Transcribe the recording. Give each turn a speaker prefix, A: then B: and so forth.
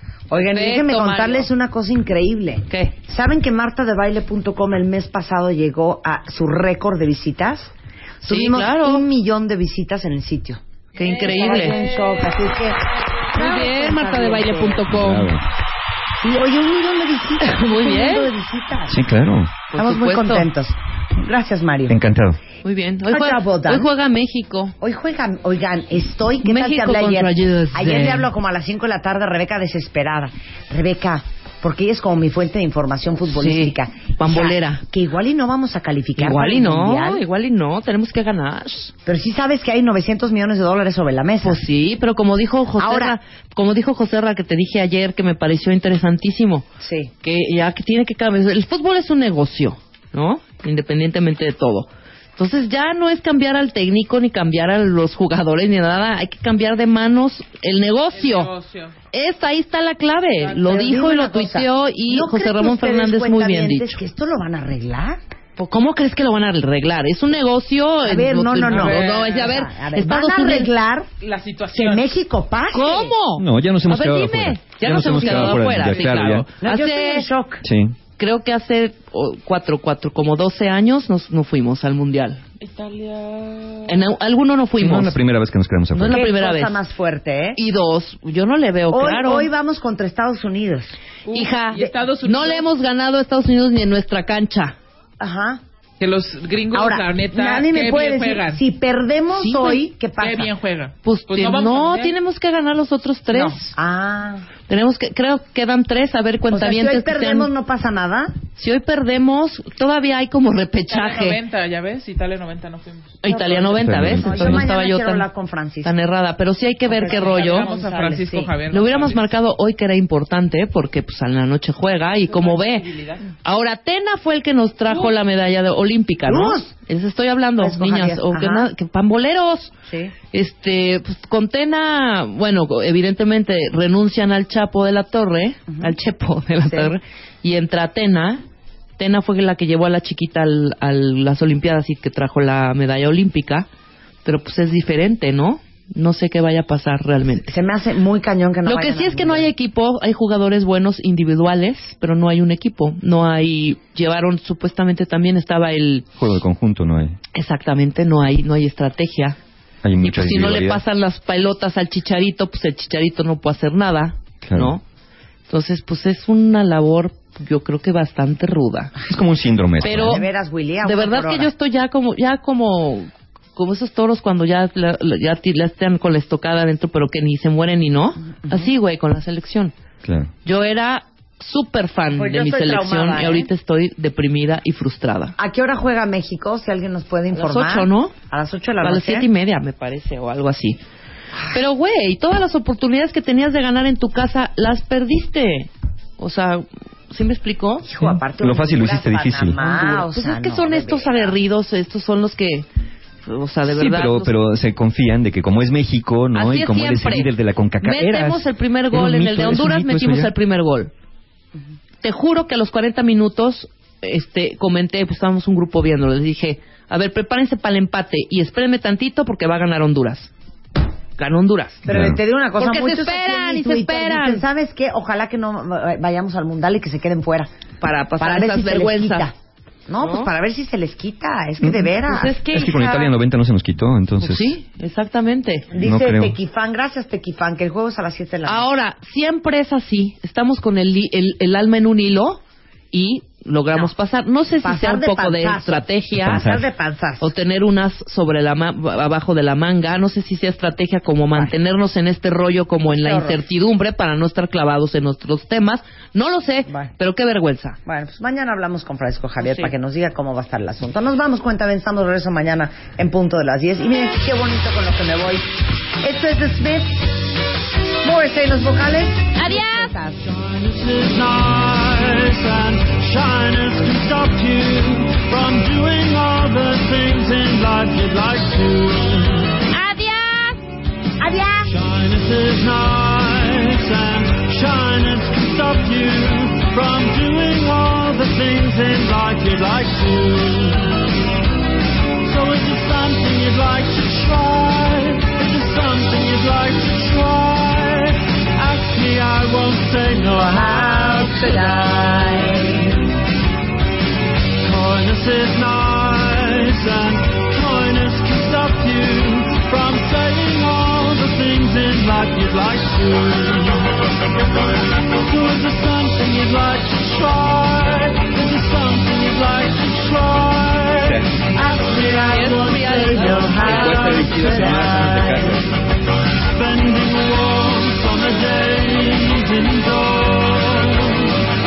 A: Oigan, déjenme contarles
B: Mario.
A: una cosa increíble.
B: ¿Qué?
A: ¿Saben que martadebaile.com el mes pasado llegó a su récord de visitas?
B: Sí,
A: Tuvimos
B: claro.
A: un millón de visitas en el sitio.
B: Qué increíble.
A: así que...
B: Muy bien, martadebaile.com.
A: Y oye, un millón de visitas.
B: Muy
A: un
B: bien.
A: millón de visitas.
C: Sí, claro.
A: Estamos muy contentos. Gracias, Mario.
C: Encantado.
B: Muy bien. Hoy juega, hoy juega México.
A: Hoy juegan, oigan, estoy, ¿qué tal te
B: México
A: hablé ayer? Ayer le hablo como a las 5 de la tarde, Rebeca desesperada. Rebeca, porque ella es como mi fuente de información futbolística.
B: Sí, pambolera.
A: O sea, que igual y no vamos a calificar
B: Igual
A: para
B: y
A: el
B: no,
A: Mundial,
B: igual y no, tenemos que ganar.
A: Pero sí sabes que hay 900 millones de dólares sobre la mesa.
B: Pues sí, pero como dijo José
A: Ahora-
B: como dijo José que te dije ayer que me pareció interesantísimo,
A: Sí.
B: que ya que tiene que cambiar. El fútbol es un negocio, ¿no? Independientemente de todo. Entonces ya no es cambiar al técnico ni cambiar a los jugadores ni nada, hay que cambiar de manos el negocio.
D: negocio.
B: Esta, ahí está la clave. Lo
A: Pero
B: dijo y lo tuiteó y
A: ¿no
B: José Ramón Fernández muy bien dicho.
A: que esto lo van a arreglar?
B: Pues, ¿Cómo crees que lo van a arreglar? Es un negocio.
A: A ver, no, no, no.
B: No, es de, a ver,
A: A ver, van a arreglar
D: La
A: que
D: situación.
A: México pase.
B: ¿Cómo?
C: No, ya nos hemos
B: a ver,
C: quedado
B: dime.
C: afuera.
B: Ya, nos hemos quedado afuera,
C: ya,
B: sí,
C: claro,
B: claro.
A: No, yo estoy
B: Hace,
A: en shock.
C: Sí.
B: Creo que hace oh, cuatro, cuatro, como 12 años nos, no fuimos al Mundial.
D: Italia.
B: En al- alguno no
C: Sí,
B: fuimos.
C: no es la primera vez que nos quedamos
B: No
C: afuera.
B: es la primera
A: cosa
B: vez.
A: más fuerte, ¿eh?
B: Y dos, yo no le veo
A: Hoy,
B: claro.
A: hoy vamos contra Estados Unidos.
D: Uf,
B: Hija,
D: Estados Unidos,
B: no le hemos ganado a Estados Unidos ni en nuestra cancha.
A: Ajá.
D: Que los gringos,
A: Ahora,
D: la neta,
A: nadie me puede
D: bien
A: decir,
D: juegan.
A: si perdemos
B: Sí,
A: hoy. ¿qué pasa?
D: Qué bien juegan.
B: Pues, te-
D: no,
B: no,
D: vamos a cambiar.
B: tenemos que ganar los otros tres.
A: Ah.
B: Tenemos que, creo que quedan tres, a ver,
A: O sea, si hoy
B: que sean-
A: perdemos, no pasa nada.
B: si hoy perdemos, todavía hay como
D: Italia
B: repechaje.
D: 90, ya ves, Italia 90 no fuimos.
B: Italia 90, ¿ves?
C: No,
B: Entonces
A: yo
B: no estaba yo tan,
A: hablar con Francisco.
B: tan errada. Pero sí hay que ver
A: Ok,
B: qué
A: sí,
B: rollo.
D: A Francisco
A: sí.
D: Javier.
B: Le hubiéramos
D: González.
B: marcado hoy que era importante porque pues a la noche juega y como ve. Ahora Tena fue el que nos trajo la medalla de- olímpica, ¿no?
A: Luz.
B: Les estoy hablando,
A: Fresco
B: niñas, o que,
A: ajá.
B: na- que pamboleros.
A: Sí.
B: Este, pues con Tena, bueno, evidentemente renuncian al Chapo de la Torre, al Chepo de la
A: Sí.
B: Torre, y entra Tena. Tena fue la que llevó a la chiquita al- a las Olimpiadas y que trajo la medalla olímpica, pero pues es diferente, ¿no? No sé qué vaya a pasar realmente.
A: Se me hace muy cañón que no
B: Lo que sí es que no hay equipo, hay jugadores buenos individuales, pero no hay un equipo. No hay, llevaron supuestamente también estaba el,
C: Juego de conjunto no hay.
B: exactamente, no hay, no hay estrategia.
C: Hay
B: Y
C: mucha
B: pues si no le pasan las pelotas al chicharito, pues el chicharito no puede hacer nada,
C: Claro.
B: ¿no? Entonces, pues es una labor, yo creo que bastante ruda.
C: Es como un síndrome.
B: Pero-
C: ¿no?
A: De veras, Willy. a
B: De verdad que
A: hora.
B: yo estoy ya como, ya como, como esos toros cuando ya, la- la- ya ti- la están con la estocada adentro, pero que ni se mueren ni no. Así, güey, con la selección.
C: Claro.
B: Yo era súper fan
A: Pues
B: de mi selección
A: traumada,
B: y
A: ¿eh?
B: ahorita estoy deprimida y frustrada.
A: ¿A qué hora juega México? Si alguien nos puede
B: las
A: informar.
B: ocho, ¿no?
A: A las ocho de la
B: A las
A: noche.
B: siete y media, me parece, o algo así. Pero, güey, todas las oportunidades que tenías de ganar en tu casa, las perdiste. O sea, ¿sí me explicó?
A: Hijo, aparte
C: Lo fácil lo hiciste
A: Honduras,
C: difícil.
A: Panamá, o
B: pues
A: sea,
B: es que
A: no,
B: son estos aguerridos, estos son los que, o sea, de
C: sí,
B: verdad.
C: pero, pero se confían de que como es México, ¿no?
B: Así
C: y
B: es
C: como eres el
B: siempre.
C: líder de la CONCACAF.
B: Metemos
C: eras-
B: el primer gol en el de Honduras, metimos el primer gol. Te juro que a los 40 minutos este comenté, pues estábamos un grupo viéndolo, les dije, a ver, prepárense para el empate y espérenme tantito porque va a ganar Honduras. Ganó Honduras.
A: Pero
C: Claro.
A: te digo una cosa,
B: Porque se esperan y se esperan.
A: dicen, ¿Sabes qué? Ojalá que no vayamos al mundial y que se queden fuera.
B: Para pasar
A: Para ver
B: esas
A: si se les
B: vergüenzas.
A: No,
B: ¿No?
A: pues para ver si se les quita. Es que de veras.
B: Pues es que,
C: Es que con Italia 90 no se nos quitó, entonces...
B: pues sí, exactamente.
C: No
A: Dice
C: creo.
A: Tequifán, gracias Tequifán, que el juego es a las 7 de la noche.
B: Ahora, siempre es así. Estamos con el, el, el alma en un hilo y logramos
A: No.
B: pasar. No sé si
A: Pasar
B: sea un
A: de
B: poco de estrategia.
A: Pasar de panzazo.
B: o tener unas sobre la ma- abajo de la manga, no sé si sea estrategia como mantenernos en este rollo como en la
A: horror.
B: incertidumbre para no estar clavados en nuestros temas, no lo sé,
A: Bueno.
B: pero qué vergüenza.
A: Bueno, pues mañana hablamos con Francisco Javier
B: Sí.
A: para que nos diga cómo va a estar el asunto. Nos vamos, cuenta, de regreso mañana en punto de las 10. Y miren qué bonito con lo que me voy. Esto es The Smith. Morrissey en los vocales.
B: Adiós.
E: Shyness is nice and shyness can stop you from doing all the things in life you'd like to.
B: Adiós. Adiós.
E: Shyness is nice and shyness can stop you from doing all the things in life you'd like to. So is it something you'd like to try? Is it something you'd like to try? I won't say no. How could I? Coyness is nice and coyness can stop you from saying all the things in life you'd like to. So is there something you'd like to try? Is there something you'd like to try? Ask me, I won't say no. How could I? Spending